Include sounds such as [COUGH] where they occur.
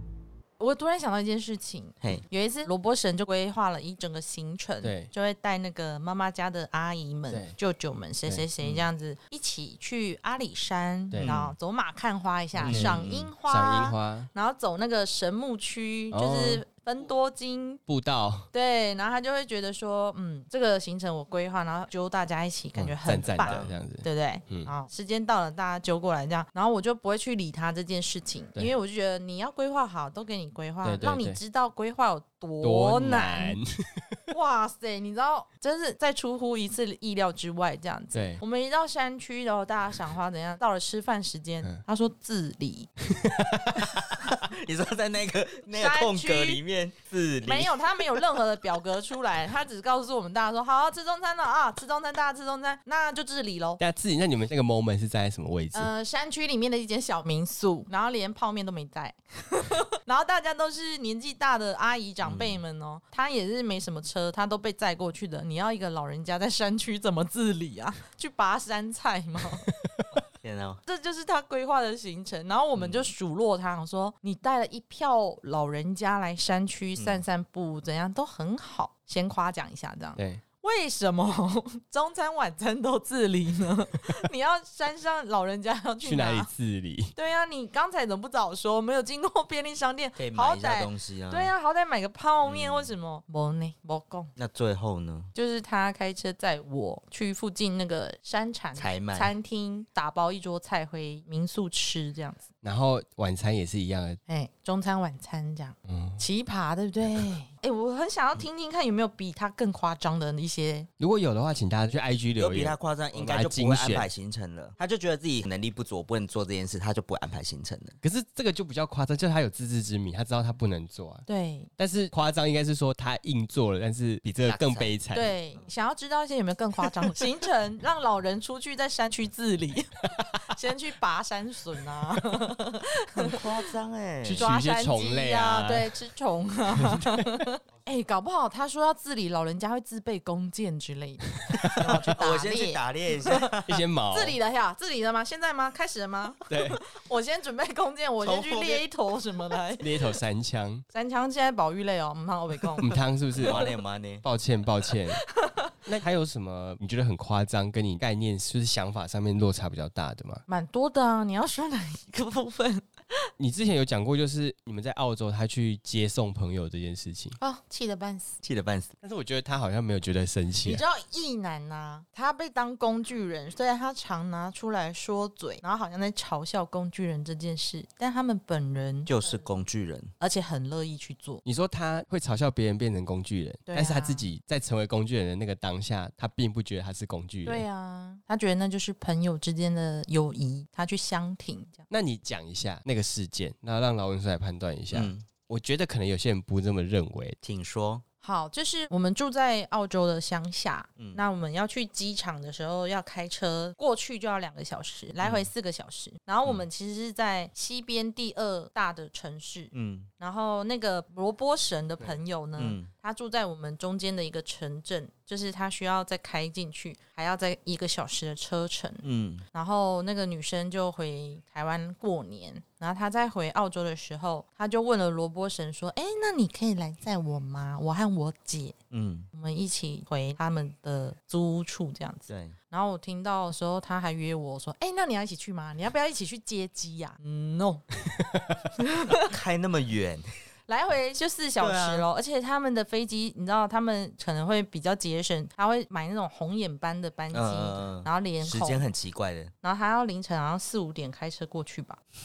我突然想到一件事情，嘿，有一次罗伯神就规划了一整个行程，对就会带那个妈妈家的阿姨们对、舅舅们谁谁对嗯谁这样子一起去阿里山，对然后走马看花一下，嗯赏樱花，赏樱花哦然后走那个神木区，就是分多金。步道，对，然后他就会觉得说，嗯，这个行程我规划，然后揪大家一起，感觉很嗯赞赞棒，的这样子。对不对？嗯好，时间到了，大家揪过来这样，然后我就不会去理他这件事情，对因为我就觉得你要规划好，都给你规划，对对让你对知道规划有多多难难。， [LAUGHS] 哇塞，你知道，真是在出乎一次意料之外这样子。对我们一到山区，然后大家赏花，怎样？到了吃饭时间，嗯他说自理， [LAUGHS] 你说在那个那个山空区格里面自理，没有，他没有任何的表格出来，他只告诉我们大家说，好吃中餐了啊，吃中餐，大家吃中餐，那就自理喽。那自己，那你们那个 moment 是站在什么位置？呃，山区里面的一间小民宿，然后连泡面都没带， [LAUGHS] 然后大家都是年纪大的阿姨长辈们哦，他也是没什么车，他都被载过 [LAUGHS] 去的。你要一个老人家在山区怎么自理啊？去拔山菜吗？ [LAUGHS] 天哪！这就是他规划的行程。然后我们就数落他，我说你带了一票老人家来山区散散步，怎样都很好，先夸奖一下这样。对，为什么 [LAUGHS] 中餐晚餐都自理呢？ [LAUGHS] 你要山上老人家要去去哪哪里自理？对呀、你刚才怎么不早说？没有经过 [LAUGHS] 便利商店可以，买好一下歹东西啊。嗯对呀、好歹买个泡面或什么？没呢，没供。那最后呢？就是他开车载我去附近那个山产采买餐厅打包一桌菜回民宿吃，这样子。然后晚餐也是一样的，哎、中餐晚餐这样，嗯。奇葩对不 [LAUGHS] 对？哎、我很想要听听看有没有比他更夸张的一 [LAUGHS] 些。如果有的话，请大家去 IG 有留比他言。夸张，应该就不会安排行程了。他就觉得自己能力不足，我不能做这件事，他就不会安排行程 [LAUGHS] 了。可是这个就比较夸张，就是他有自知之明，他知道他不能做啊。对但是夸张应该是说他硬做了，但是比这个更悲惨。，对，想要知道一些有没有更夸张 [LAUGHS] 的行程，让老人出去在山区自理，先去拔山笋啊，很夸张哎去抓取一些山虫鸡类啊，啊对，吃虫啊。 [LAUGHS] 哎、搞不好他说要自理，老人家会自备弓箭之类 [LAUGHS] 的。然后去打哦我先去猎打猎一下，一些毛。自理了呀，自理了吗？现在吗？开始了吗？对，我先准备弓箭，我先去猎一头什么的。捏一头三枪，三枪现在保育类哦，嗯，好，我没 [LAUGHS] 空我。们汤是不是？完了完了。抱歉，抱歉。 [LAUGHS] 那还有什么你觉得很夸张，跟你概念就是想法上面落差比较大的吗？蛮多的啊，你要说哪一个部分你之前有讲过，就是你们在澳洲他去接送朋友这件事情，啊？气得半死。气得半死，但是我觉得他好像没有觉得生气你啊、知道意男呐、他被当工具人，虽然他常拿出来说嘴，然后好像在嘲笑工具人这件事，但他们本人就就是工具人，而且很乐意去做。你说他会嘲笑别人变成工具人，对啊但是他自己在成为工具人的那个当下，他并不觉得他是工具人。对啊，他觉得那就是朋友之间的友谊，他去相挺这样。那你讲一下那个事件，那让劳文帅来判断一下。嗯，我觉得可能有些人不这么认为。请说，好，就是我们住在澳洲的乡下，嗯那我们要去机场的时候要开车过去就要两个小时，来嗯回四个小时。然后我们其实是在西边第二大的城市，嗯然后那个罗波神的朋友呢，嗯，他住在我们中间的一个城镇，就是他需要再开进去，还要再一个小时的车程。嗯，然后那个女生就回台湾过年，然后她在回澳洲的时候，她就问了罗波神说：“哎，那你可以来载我吗？我和我姐，嗯，我们一起回他们的租屋处这样子。”对，然后我听到的时候，他还约我说：“哎，那你要一起去吗？你要不要一起去接机呀、嗯 n o 开那么远， [LAUGHS] 来回就四小啊时咯，而且他们的飞机，你知道他们可能会比较节省，他会买那种红眼班的班机， [LAUGHS] 嗯嗯嗯然后连时间红，很奇怪的，然后还要凌晨好像四五点开车过去吧。